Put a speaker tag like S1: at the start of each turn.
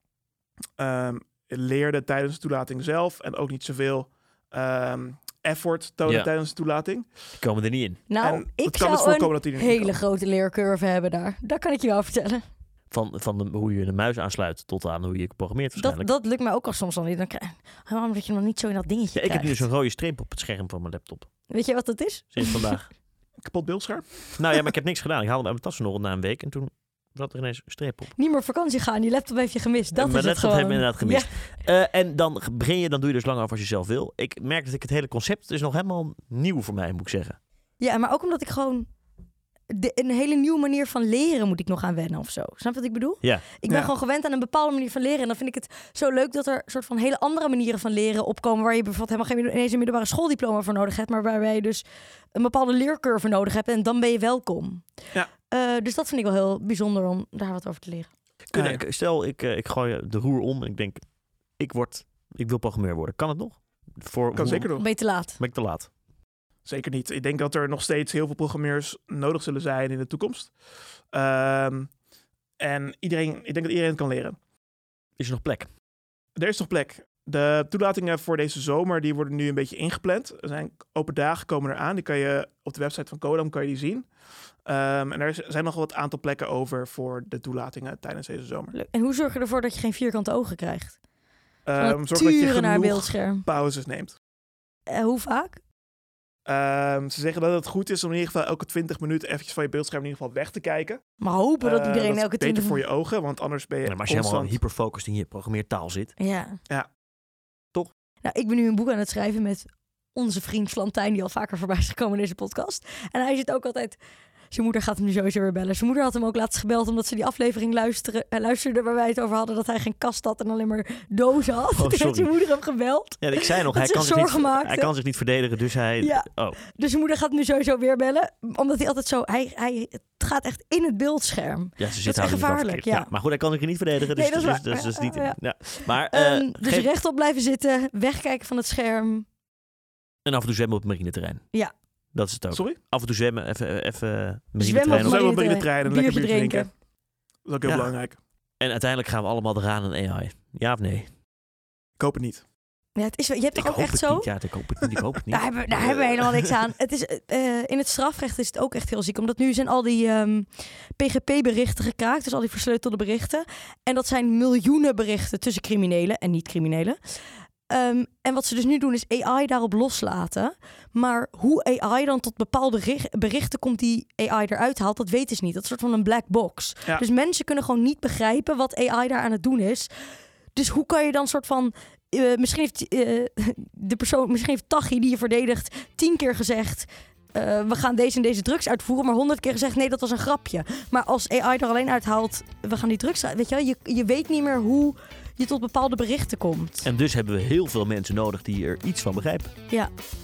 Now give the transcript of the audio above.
S1: ehm, leerden tijdens de toelating zelf en ook niet zoveel ehm, effort tonen
S2: Ja.
S1: tijdens de toelating.
S2: Die komen er niet in.
S3: Nou,
S1: en
S3: ik
S1: het kan dus
S3: zou
S1: voorkomen
S3: een
S1: dat die er niet
S3: hele
S1: komen.
S3: grote leercurve hebben daar. Dat kan ik je wel vertellen.
S2: Van, van de- hoe je een muis aansluit tot aan hoe je programmeert waarschijnlijk.
S3: Dat, dat lukt mij ook al soms al niet. Dan krijg... Oh, omdat je dan niet zo in dat dingetje
S2: Ja, ik heb nu
S3: krijgt.
S2: zo'n rode streep op het scherm van mijn laptop.
S3: Weet je wat dat is?
S2: Sinds vandaag.
S1: kapot beeldscherm.
S2: nou ja, maar ik heb niks gedaan. Ik haalde hem uit mijn tas nog na een week en toen zat er ineens een streep op.
S3: Niet meer op vakantie gaan. Die laptop heeft je gemist. Dat
S2: En
S3: is het
S2: mijn laptop
S3: gewoon.
S2: heeft me inderdaad gemist. Eh, en dan ge- begin je, dan doe je dus lang over als je zelf wil. Ik merk dat ik het hele concept is nog helemaal nieuw voor mij, moet ik zeggen.
S3: Ja, maar ook omdat ik gewoon... de- een hele nieuwe manier van leren moet ik nog aan wennen of zo. Snap je wat ik bedoel?
S2: Ja.
S3: Ik ben
S1: Ja.
S3: gewoon gewend aan een bepaalde manier van leren. En dan vind ik het zo leuk dat er soort van hele andere manieren van leren opkomen. Waar je bijvoorbeeld helemaal geen ineens een middelbare schooldiploma voor nodig hebt. Maar waarbij je dus een bepaalde leercurve nodig hebt. En dan ben je welkom.
S1: Ja.
S3: Eh, dus dat vind ik wel heel bijzonder om daar wat over te leren.
S2: Kunnen,
S1: Ah, ja.
S2: ik- Stel, ik, eh, ik gooi de roer om en ik denk, ik, word, ik wil programmeur worden. Kan het nog? Voor,
S1: Kan
S2: hoe-
S1: zeker nog.
S3: Ben je te laat?
S2: Ben ik te laat?
S1: Zeker niet. Ik denk dat er nog steeds heel veel programmeurs nodig zullen zijn in de toekomst. Ehm, en iedereen, ik denk dat iedereen het kan leren.
S2: Is er nog plek?
S1: Er is nog plek. De toelatingen voor deze zomer die worden nu een beetje ingepland. Er zijn open dagen komen eraan. Die kan je op de website van Kodam kan je die zien. Ehm, en er is- zijn nog wat aantal plekken over voor de toelatingen tijdens deze zomer.
S3: Leuk. En hoe zorg je ervoor dat je geen vierkante ogen krijgt? Van
S1: Ehm,
S3: het
S1: zorg dat je
S3: turen naar
S1: genoeg
S3: beeldscherm.
S1: pauzes neemt.
S3: Eh, hoe vaak?
S1: Ehm, ze zeggen dat het goed is om in ieder geval elke 20 minuten eventjes van je beeldscherm in ieder geval weg te kijken.
S3: Maar hopen dat
S1: Eh,
S3: iedereen
S1: is
S3: elke
S1: beter
S3: twintig...
S1: voor je ogen, want anders ben je
S2: Ja, maar als je
S1: constant...
S2: helemaal hyperfocust in je programmeertaal zit.
S3: Ja.
S1: Ja.
S2: Toch?
S3: Nou, ik ben nu een boek aan het schrijven met onze vriend Flantijn, die al vaker voorbij is gekomen in deze podcast. En hij zit ook altijd. Zijn moeder gaat hem nu sowieso weer bellen. Zijn moeder had hem ook laatst gebeld omdat ze die aflevering luisteren, eh, luisterde waar wij het over hadden dat hij geen kast had en alleen maar dozen had. Toen heeft
S2: Oh, sorry.
S3: zijn moeder hem gebeld.
S2: Ja, ik zei
S3: Dat
S2: nog, hij
S3: zich
S2: kan, zich niet,
S3: zorgen maakte.
S2: hij kan zich niet verdedigen, dus hij...
S3: Ja.
S2: Oh,
S3: Dus zijn moeder gaat hem nu sowieso weer bellen. Omdat hij altijd zo. Hij, hij, het gaat echt in het beeldscherm.
S2: ja, ze zit
S3: echt
S2: houden niet van
S3: gevaarlijk,
S2: verkeerd.
S3: ja.
S2: Maar goed, hij kan zich niet verdedigen, dus
S3: Nee, dat
S2: dat
S3: is
S2: is,
S3: waar.
S2: dus, dus niet...
S3: Ja, ja,
S2: Ja. Maar eh,
S3: Ehm, dus
S2: geef-
S3: rechtop blijven zitten, wegkijken van het scherm.
S2: En af en toe zwemmen op het marineterrein.
S3: Ja.
S2: Dat is het ook.
S1: Sorry?
S2: Af en toe zwemmen, even, even
S3: Zwemmen op
S2: marineterrein op.
S1: Zo
S3: het
S1: op de
S3: marineterrein,
S1: trein en lekker
S3: biertje
S1: biertje drinken.
S3: drinken.
S1: Dat is ook heel
S2: Ja.
S1: belangrijk.
S2: En uiteindelijk gaan we allemaal eraan aan AI. Ja of nee?
S1: Ik hoop het niet.
S3: Ja, het is, wel- je hebt
S2: Ik
S3: toch ook
S2: hoop
S3: echt
S2: het
S3: zo?
S2: niet. Ja, ik hoop het niet. Ik hoop het niet.
S3: Daar hebben, daar hebben we helemaal niks aan. Het is, eh, eh, in het strafrecht is het ook echt heel ziek. Omdat nu zijn al die ehm, PGP-berichten gekraakt. Dus al die versleutelde berichten. En dat zijn miljoenen berichten tussen criminelen en niet-criminelen. Ehm, en wat ze dus nu doen is AI daarop loslaten. Maar hoe AI dan tot bepaalde rich- berichten komt die AI eruit haalt, dat weten ze niet. Dat is een soort van een black box.
S1: Ja.
S3: Dus mensen kunnen gewoon niet begrijpen wat AI daar aan het doen is. Dus hoe kan je dan soort van. eh, misschien heeft eh, de persoon, misschien heeft Tachi die je verdedigt, tien keer gezegd. eh, we gaan deze en deze drugs uitvoeren, maar honderd keer gezegd: nee, dat was een grapje. Maar als AI er alleen uithaalt, we gaan die drugs uit. Weet je, wel, je, je weet niet meer hoe je tot bepaalde berichten komt.
S2: En dus hebben we heel veel mensen nodig die er iets van begrijpen.